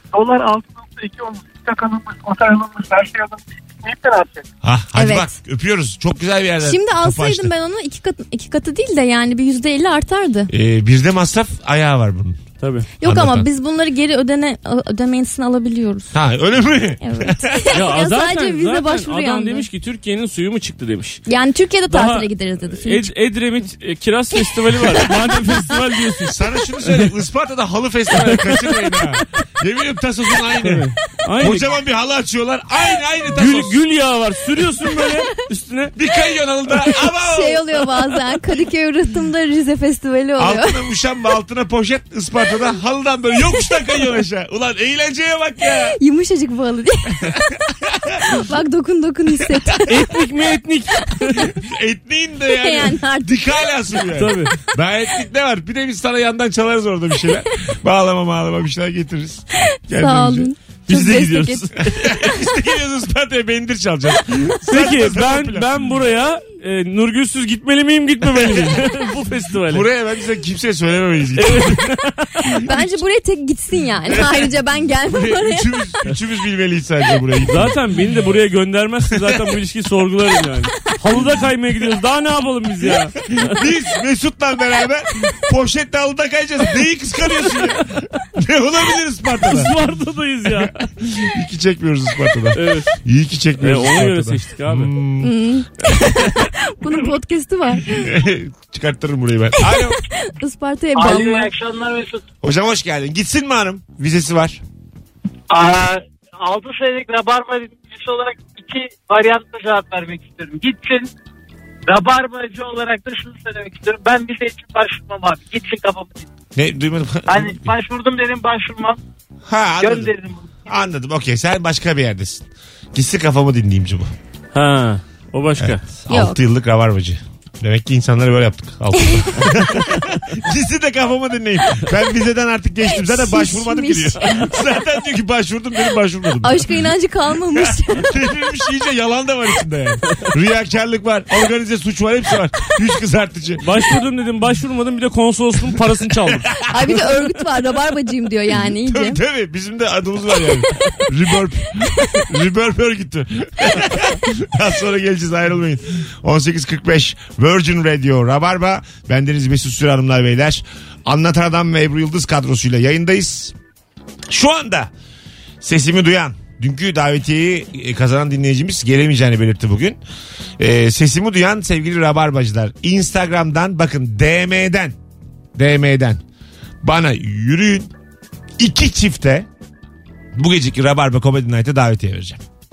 Dolar 6.2 olmuş. Uçak alınmış, otel alınmış, her şey alınmış. Gitmeyip de ne yapacak? Ha, hadi Evet. bak öpüyoruz. Çok güzel bir yerden. Şimdi kapı açtı. alsaydım ben onu iki katı, iki katı değil de yani bir yüzde elli artardı. Ee, bir de masraf ayağı var bunun. Tabii. Yok Anlatan. ama biz bunları geri ödene, ödemesini alabiliyoruz. Ha öyle mi? Evet. Ya, sadece vize başvuru adam yandı. demiş ki Türkiye'nin suyu mu çıktı demiş. Yani Türkiye'de Daha- tatile gideriz dedi. Suyu Ed- Edremit e, Kiraz Festivali var. Madem festival diyorsun. Sana şunu söyleyeyim. Isparta'da halı festivali kaçırmayın ha. Yeminim tasos'un aynı. Aynı. Kocaman bir halı açıyorlar. Aynı aynı tasos. Gül, gül yağı var. Sürüyorsun böyle üstüne. Bir kayıyorsun halıda. Ama şey oluyor bazen Kadıköy Rıhtım'da Rize Festivali oluyor. Altına muşamba altına poşet Isparta'da halıdan böyle yokuştan kayıyorsun aşağı. Ulan eğlenceye bak ya. Yumuşacık balı diye. Bak dokun dokun hisset. Etnik mi etnik? Etniğin de yani. Yani artık. Dikalası bu yani. Tabii. Daha etnik ne var? Bir de biz sana yandan çalarız orada bir şeyler. Bağlama bağlama bir şeyler getiririz. Sağ Kendimize. olun. Biz Çok de destek gidiyoruz. et. Biz de geliyoruz Isparta'ya bendir çalacağız. Peki Saçma sapan ben plan. ben buraya e, Nurgülsüz gitmeli miyim gitmemeli miyim? Bu festivale. Buraya bence kimseye söylememeliyiz. Bence buraya tek gitsin yani. Ayrıca ben gelmem oraya. üçümüz, üçümüz bilmeliyiz sadece buraya. Zaten beni de buraya göndermezse zaten bu ilişkiyi sorgularım yani. Halıda kaymaya gidiyoruz. Daha ne yapalım biz ya? Biz Mesut'la beraber poşetle alıda kayacağız. Neyi kıskanıyorsun ya? Ne olabilir Isparta'da? Isparta'dayız ya. İyi ki çekmiyoruz Isparta'da. Evet. İyi ki çekmiyoruz Hmm. E, ona göre Isparta'da. seçtik abi. Hmm. Bunun podcast'i var. Hmm. Çıkarttırırım burayı ben. Alo. Isparta'ya Ali iyi bağlı. akşamlar Mesut. Hocam hoş geldin. Gitsin mi hanım? Vizesi var. Aa, 6 senelik Rabarba dinleyicisi olarak iki varyantla cevap vermek istiyorum. Gitsin. Rabarbacı olarak da şunu söylemek istiyorum. Ben vize için başvurmam abi. Gitsin kafamı. Ne duymadım. Hani başvurdum dedim başvurmam. ha, anladım. Gönderirim bunu. Anladım. Okey sen başka bir yerdesin. Gitsin kafamı dinleyeyimci bu. Ha. O başka. 6 yıllık rabarbacı. Demek ki insanları böyle yaptık. Altı yıllık. Gitsin de kafamı dinleyin. Ben vizeden artık geçtim. Zaten başvurmadım ki diyor. Zaten diyor ki başvurdum benim başvurmadım. Aşka inancı kalmamış. Delirmiş iyice yalan da var içinde yani. Riyakarlık var. Organize suç var. Hepsi var. Yüz kızartıcı. Başvurdum dedim başvurmadım bir de konsolosluğun parasını çaldım. Ay bir de örgüt var. Rabarbacıyım diyor yani iyice. Tabii tabii. Bizim de adımız var yani. Rebirth. Rebirth örgütü. Az sonra geleceğiz ayrılmayın. 18.45 Virgin Radio Rabarba. Bendeniz Mesut Süre Hanımlar Beyler. Anlatan Adam ve Ebru Yıldız kadrosuyla yayındayız. Şu anda sesimi duyan Dünkü davetiyeyi e, kazanan dinleyicimiz gelemeyeceğini belirtti bugün. E, sesimi duyan sevgili rabarbacılar Instagram'dan bakın DM'den DM'den bana yürüyün iki çifte bu geceki Rabarba Comedy Night'e davetiye vereceğim.